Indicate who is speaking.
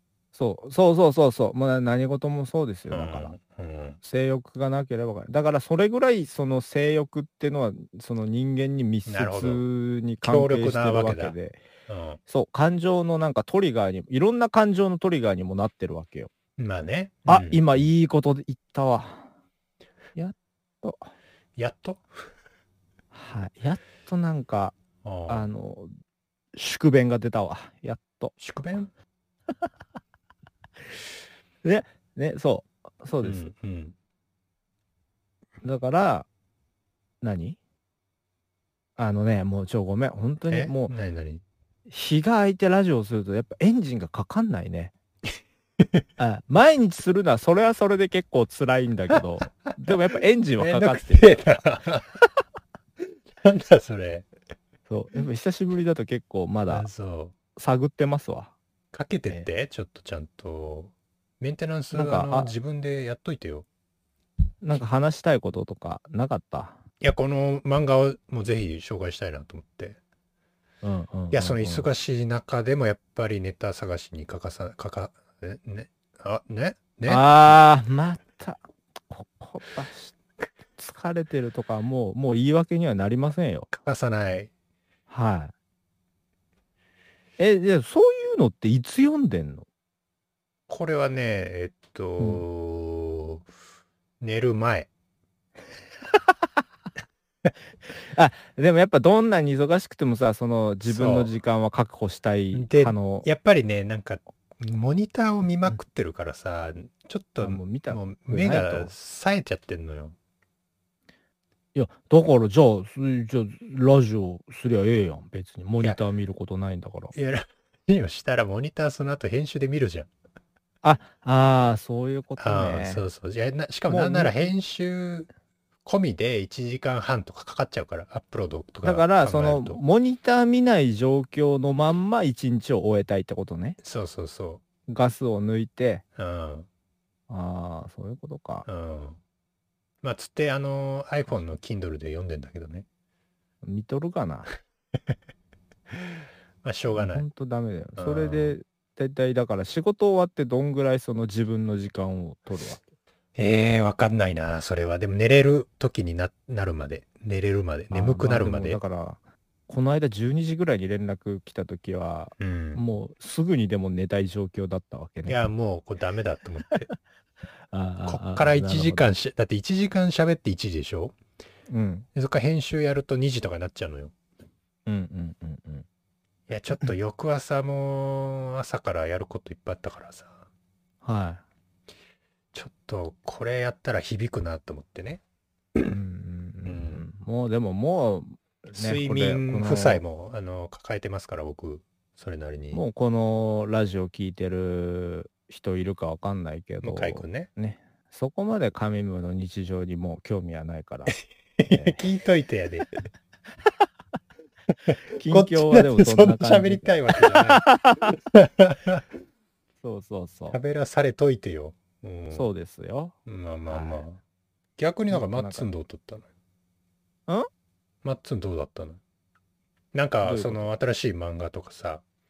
Speaker 1: そうそうそうそうそう、まあ、何事もそうですよだから、
Speaker 2: うん。うん
Speaker 1: 性欲がなければだからそれぐらいその性欲ってのはその人間に密
Speaker 2: なるほど
Speaker 1: 接に関係して
Speaker 2: 強
Speaker 1: る
Speaker 2: 力なわ
Speaker 1: わ
Speaker 2: け
Speaker 1: け
Speaker 2: だ
Speaker 1: で
Speaker 2: うん
Speaker 1: そう感情のなんかトリガーにいろんな感情のトリガーにもなってるわけよ、
Speaker 2: まあね。
Speaker 1: あ
Speaker 2: うん
Speaker 1: 今いいことで言ったわやっと
Speaker 2: やっと
Speaker 1: はいやっとなんか
Speaker 2: あ
Speaker 1: あの宿便が出たわやっと
Speaker 2: 宿便
Speaker 1: ねそうそうです、。
Speaker 2: うんうん
Speaker 1: だから何あのねもう超ごめん本当に
Speaker 2: え
Speaker 1: もう
Speaker 2: 何何
Speaker 1: 日が空いてラジオをするとやっぱエンジンがかかんな いね。あ毎日するのはそれはそれで結構辛いんだ けどでもやっぱエンジンは
Speaker 2: めん
Speaker 1: か
Speaker 2: ど
Speaker 1: か
Speaker 2: く
Speaker 1: ってる
Speaker 2: せえな。なんだそれ。
Speaker 1: そう。やっぱ久しぶりだと結構まだ
Speaker 2: あそう
Speaker 1: 探ってますわ。
Speaker 2: かけてって、ちょっとちゃんとメンテナンス
Speaker 1: なんか
Speaker 2: あの
Speaker 1: あ
Speaker 2: 自分でやっといてよ
Speaker 1: なんか話したいこととかなかった
Speaker 2: いやこの漫画をもうぜひ紹介したいなと思って
Speaker 1: うんうんうんうん。
Speaker 2: いやその忙しい中でもやっぱりネタ探しに欠かさ欠かえねあねね
Speaker 1: ああ、また、ここだし、疲れてるとか、もう、もう言い訳にはなりませんよ。
Speaker 2: 欠かさない
Speaker 1: はい。え、じゃあそういうのっていつ読んでんの
Speaker 2: これはねえっと、寝る前
Speaker 1: でもやっぱどんなに忙しくてもさ、その自分
Speaker 2: そ
Speaker 1: の
Speaker 2: う
Speaker 1: 時間は確保したい
Speaker 2: で
Speaker 1: 派の、
Speaker 2: やっぱりねなんかモニターを見まくってるからさ、ちょっと
Speaker 1: あもう見た。い
Speaker 2: もう目
Speaker 1: ない
Speaker 2: が
Speaker 1: と
Speaker 2: 冴えちゃってんのよ
Speaker 1: や、だからじゃあ、すじゃあ、ラジオすりゃええやん、別に。モニター見ることないんだから。
Speaker 2: いや、ラジオしたらモニターその後編集で見るじゃん。
Speaker 1: あ、ああ、そういうこと
Speaker 2: ああ、
Speaker 1: ね。
Speaker 2: そうそう。いやなしかも
Speaker 1: もう
Speaker 2: なんなら編集込みで1時間半とかかかっちゃうから、アップロードとか
Speaker 1: だ
Speaker 2: 考え
Speaker 1: か
Speaker 2: ると。
Speaker 1: ら、その、モニター見ない状況のまんま一日を終えたいってことね。
Speaker 2: そうそうそ
Speaker 1: ガスを抜いて、
Speaker 2: う。うん。
Speaker 1: ああ、そういうことか。
Speaker 2: うん。まあ、つって、あの、iPhone の Kindle で読んでんだけどね。
Speaker 1: 見とるかな。
Speaker 2: まあ、しょうがな
Speaker 1: ほ
Speaker 2: い。
Speaker 1: んとダメだよ。
Speaker 2: うん
Speaker 1: それで、大体だから仕事終わってどんぐらいその自分の時間を取るわけ。
Speaker 2: ええわかんないな、それは。でも寝れる時にななるまで、寝れるまで、 眠くなるまで。
Speaker 1: あーあもだから、この間12時ぐらいに連絡来た時は、
Speaker 2: うん。
Speaker 1: もうすぐにでも寝たい状況だったわけね。
Speaker 2: いや、もう、これダメだと思 って。
Speaker 1: あー、
Speaker 2: こ
Speaker 1: こ
Speaker 2: っから1時。間し、だって1時間喋って1時でしょ
Speaker 1: うん。
Speaker 2: でそっから編集やると2時とかになっちゃうのよ。
Speaker 1: うんうんうんうん。
Speaker 2: いや、ちょっと翌朝も朝からやることいっぱいあったからさ、
Speaker 1: は
Speaker 2: ちょっとこれやったら響くなと思ってね。
Speaker 1: い。うんうんうん。もうでももう、ね
Speaker 2: 睡
Speaker 1: これこ
Speaker 2: 眠
Speaker 1: の
Speaker 2: 負債も、あの、抱えてますから、僕、それなりに。
Speaker 1: もうこのラジオ聞いてる人いるかわかんないけど、
Speaker 2: 向井くんね。
Speaker 1: ね、そこまで神ムの日常にもう興味は ないから、 ね
Speaker 2: 聞いといて やで。
Speaker 1: 近況はでもそんな
Speaker 2: こっちだってそん
Speaker 1: 感
Speaker 2: な喋り
Speaker 1: じ。
Speaker 2: たいわけじゃ ない。
Speaker 1: そうそうそう。
Speaker 2: 喋らされといてよ。うん、
Speaker 1: そうですよ。
Speaker 2: う。まあまあまあ。
Speaker 1: はい
Speaker 2: 逆になんかマッツンどう取ったの
Speaker 1: ん
Speaker 2: マッツンどうだったのなんか
Speaker 1: どういうこ
Speaker 2: そ
Speaker 1: と
Speaker 2: の新しい漫画とかさ、